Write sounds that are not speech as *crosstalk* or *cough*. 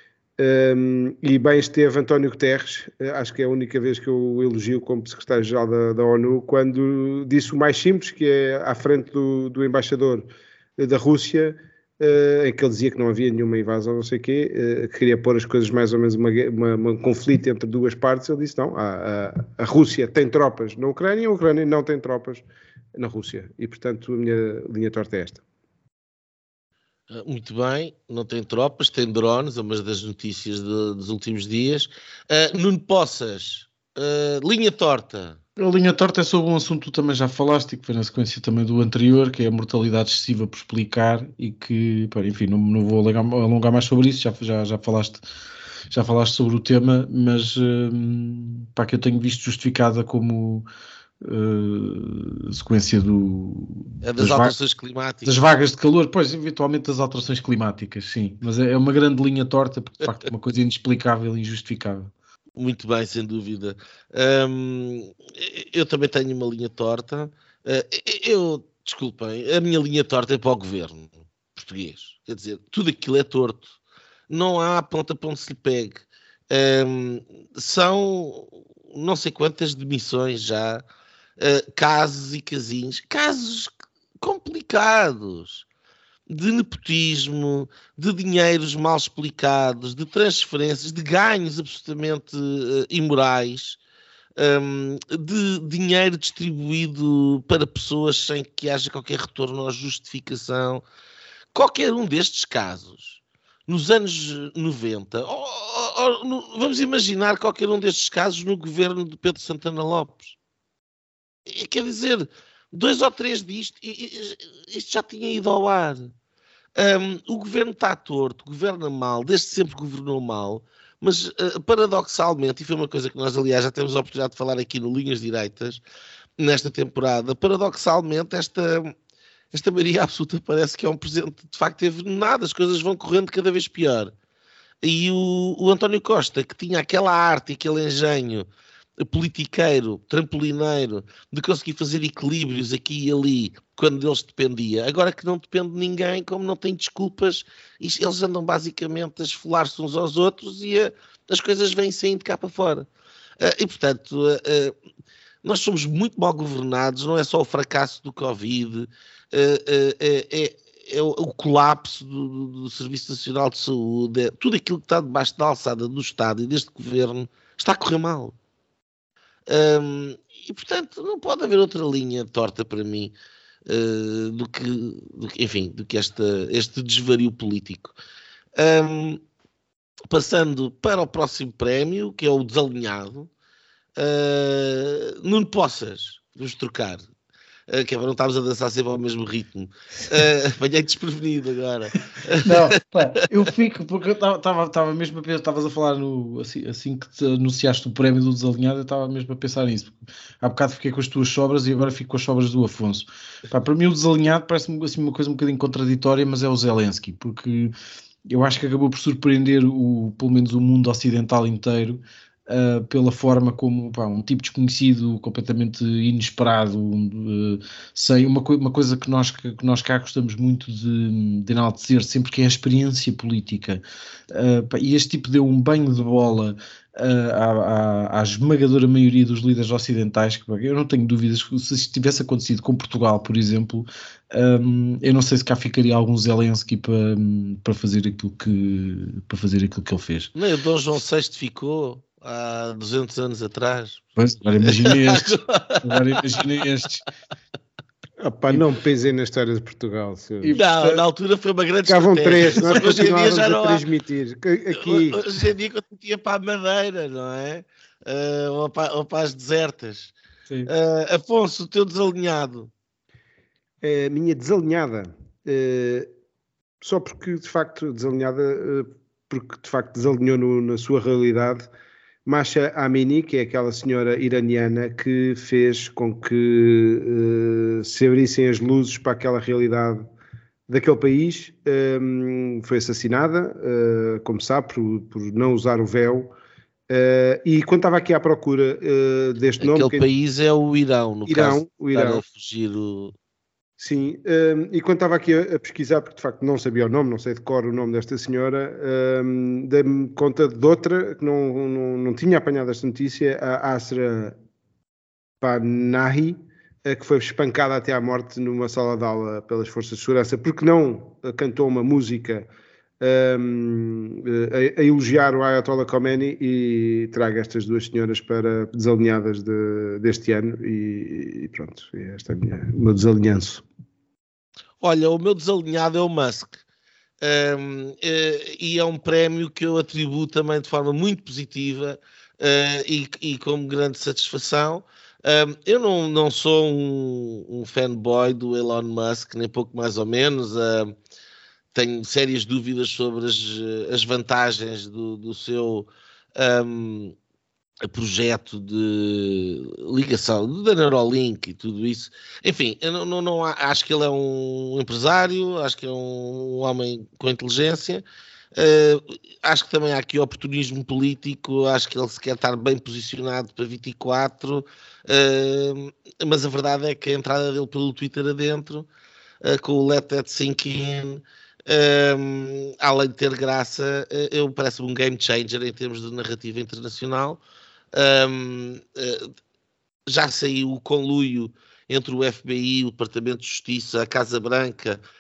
Um, e bem esteve António Guterres, uh, acho que é a única vez que eu elogio como secretário-geral da, da, ONU, quando disse o mais simples, que é à frente do, do embaixador da Rússia, uh, em que ele dizia que não havia nenhuma invasão, não sei o quê, uh, que queria pôr as coisas mais ou menos uma, uma, uma conflito entre duas partes. Ele disse: não, a, a, a, Rússia tem tropas na Ucrânia, a Ucrânia não tem tropas na Rússia. E portanto, a minha linha torta é esta. Ah, muito bem, não tem tropas, tem drones, é uma das notícias de, dos últimos dias. Uh, Nuno Poças, uh, linha torta. A linha torta é sobre um assunto que tu também já falaste e que foi na sequência também do anterior, que é a mortalidade excessiva por explicar e que, pá, enfim, não, não vou alongar, alongar, mais sobre isso, já, já, já falaste já falaste sobre o tema, mas hum, pá, que eu tenho visto justificada como uh, sequência do, é das, das alterações climáticas. Das vagas de calor, pois, eventualmente das alterações climáticas, sim, mas é, é uma grande linha torta, porque de facto é uma coisa inexplicável e injustificável. Muito bem, sem dúvida. Eu também tenho uma linha torta. Uh, eu, desculpem, a minha linha torta é para o governo português. Quer dizer, tudo aquilo é torto. Não há ponta para onde se lhe pegue. São não sei quantas demissões já, uh, casos e casinhos, casos complicados de nepotismo, de dinheiros mal explicados, de transferências, de ganhos absolutamente uh, imorais, um, de dinheiro distribuído para pessoas sem que haja qualquer retorno ou justificação. Qualquer um destes casos, nos anos 90, ou, ou, ou, no, vamos imaginar qualquer um destes casos no governo de Pedro Santana Lopes. E, quer dizer, dois ou três disto, isto já tinha ido ao ar. Um, o governo está torto, governa mal, desde sempre governou mal, mas uh, paradoxalmente, e foi uma coisa que nós, aliás, já temos a oportunidade de falar aqui no Linhas Direitas, nesta temporada. Paradoxalmente, esta, esta Maria *laughs* Absoluta parece que é um presente de facto teve nada, as coisas vão correndo cada vez pior. E o, o António Costa, que tinha aquela arte e aquele engenho politiqueiro, trampolineiro, de conseguir fazer equilíbrios aqui e ali, quando deles dependia. Agora que não depende de ninguém, como não tem desculpas, eles andam basicamente a esfolar-se uns aos outros e a, as coisas vêm saindo cá para fora. Uh, e, portanto, uh, uh, nós somos muito mal governados, não é só o fracasso do Covid, é, é o, o, colapso do, do, Serviço Nacional de Saúde, é, tudo aquilo que está debaixo da alçada do Estado e deste governo está a correr mal. Um, e portanto não pode haver outra linha torta para mim uh, do, que, do, que, enfim, do que esta, este desvario político. Um, passando para o próximo prémio, que é o desalinhado, uh, Nuno Poças, vamos trocar. Uh, que é para não estarmos a dançar sempre ao mesmo ritmo. Uh, apanhei desprevenido agora. Não, *laughs* pá, eu fico, porque eu estava mesmo a pensar, estavas a falar no, assim, assim que te anunciaste o prémio do desalinhado, eu estava mesmo a pensar nisso. Há bocado fiquei com as tuas sobras e agora fico com as sobras do Afonso. Pá, para mim o desalinhado parece-me assim, uma coisa um bocadinho contraditória, mas é o Zelensky, porque eu acho que acabou por surpreender o, pelo menos o mundo ocidental inteiro uh, pela forma como pá, um tipo desconhecido, completamente inesperado, uh, sem uma, co uma coisa que nós, que, nós cá gostamos muito de, de enaltecer sempre que é a experiência política. Uh, pá, e este tipo deu um banho de bola à, à, à, esmagadora maioria dos líderes ocidentais, que eu não tenho dúvidas que se isso tivesse acontecido com Portugal, por exemplo, um, eu não sei se cá ficaria algum Zelensky para, para fazer aquilo que para fazer aquilo que ele fez. Nem o Dom João VI ficou há 200 anos atrás. Pois, agora imagina *laughs* estes. agora imagina estes. Opa, não pensem na história de Portugal. Senhor. Não, na altura foi uma grande Ficavam três, nós continuávamos a transmitir. Aqui... Hoje em dia quando metia para a Madeira, não é? Uh, ou, para, ou, para, as desertas. Uh, Afonso, o teu desalinhado. A minha desalinhada. Uh, só porque, de facto, desalinhada, porque de facto desalinhou no, na sua realidade Masha Amini, que é aquela senhora iraniana que fez com que uh, se abrissem as luzes para aquela realidade daquele país, um, ehm, foi assassinada, uh, como sabe, por, por, não usar o véu. Uh, e quando estava aqui à procura deste Aquele nome. Aquele país é o Irão, no Irão, caso. O Irão. a fugir o, Sim, um, e quando estava aqui a, a, pesquisar, porque de facto não sabia o nome, não sei de cor o nome desta senhora, um, dei-me conta de outra que não, não, não tinha apanhado esta notícia, a Asra Panahi, que foi espancada até à morte numa sala de aula pelas forças de segurança, porque não cantou uma música um, a, a, elogiar o Ayatollah Khomeini e traga estas duas senhoras para desalinhadas de, deste ano e, e pronto, este é o meu desalinhanço. Olha, o meu desalinhado é o Musk. Um, eh, e é um prémio que eu atribuo também de forma muito positiva uh, e, e com grande satisfação. Um, eu não, não sou um, um, fanboy do Elon Musk, nem pouco mais ou menos. Uh, tenho sérias dúvidas sobre as, as vantagens do, do seu projeto de ligação da Neuralink e tudo isso. Enfim, eu não, não, não, acho que ele é um empresário, acho que é um homem com inteligência. Uh, acho que também há aqui oportunismo político, acho que ele se quer estar bem posicionado para 24, uh, mas a verdade é que a entrada dele pelo Twitter adentro, uh, com o Let That Sink In, além de ter graça, eh, eu parece-me um game changer em termos de narrativa internacional. Um, eh, já saiu o conluio entre o FBI, o Departamento de Justiça, a Casa Branca,